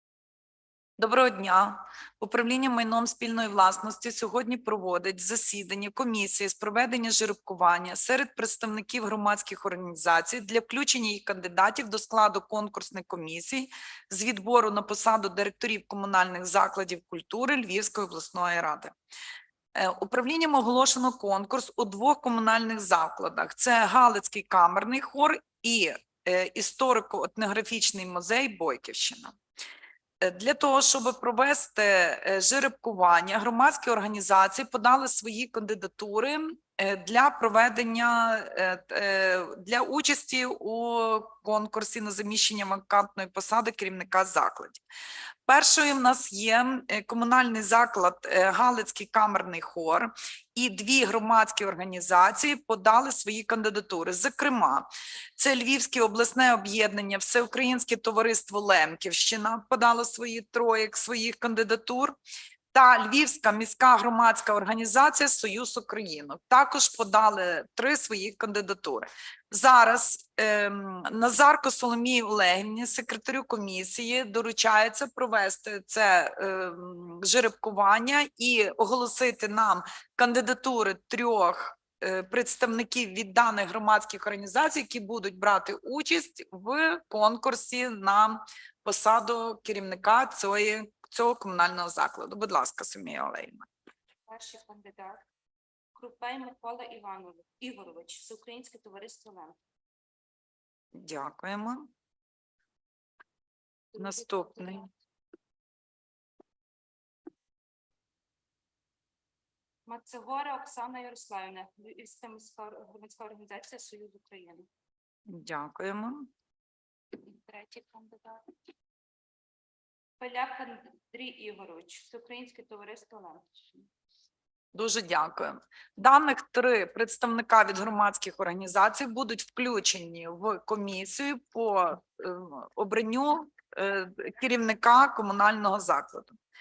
Доброго дня. Управління майном спільної власності сьогодні проводить засідання комісії з проведення жеребкування серед представників громадських організацій для включення їх кандидатів до складу конкурсної комісії з відбору на посаду директорів комунальних закладів культури Львівської обласної ради. Е, Управлінням оголошено конкурс у двох комунальних закладах: це Галицький камерний хор і е, історико-етнографічний музей Бойківщина. Е, Для того, щоб провести е, жеребкування, громадські організації подали свої кандидатури для проведення е, е, для участі у конкурсі на заміщення вакантної посади керівника закладів. Першою в нас є е, комунальний заклад е, Галицький камерний хор, і дві громадські організації подали свої кандидатури. Зокрема, це Львівське обласне об'єднання, Всеукраїнське товариство Лемківщина подало свої троє своїх кандидатур. Та Львівська міська громадська організація Союз Українок також подали три свої кандидатури. Зараз ем, Назарко Соломії Олегівні, секретарю комісії, доручається провести це ем, жеребкування і оголосити нам кандидатури трьох е, представників від даних громадських організацій, які будуть брати участь в конкурсі на посаду керівника цієї, цього комунального закладу. Будь ласка, Сумія Олегівна. Перший кандидат Крупей Микола Іванович Ігорович, Всеукраїнське товариство Лем. Дякуємо. Наступний. Мацегора Оксана Ярославівна, Львівська міська громадська організація Союз України. Дякуємо. І Третій кандидат. Поляк Андрій Ігорович, Всеукраїнське товариство Лемківщина. Дуже дякую. Даних три представника від громадських організацій будуть включені в комісію по е, обранню е, керівника комунального закладу.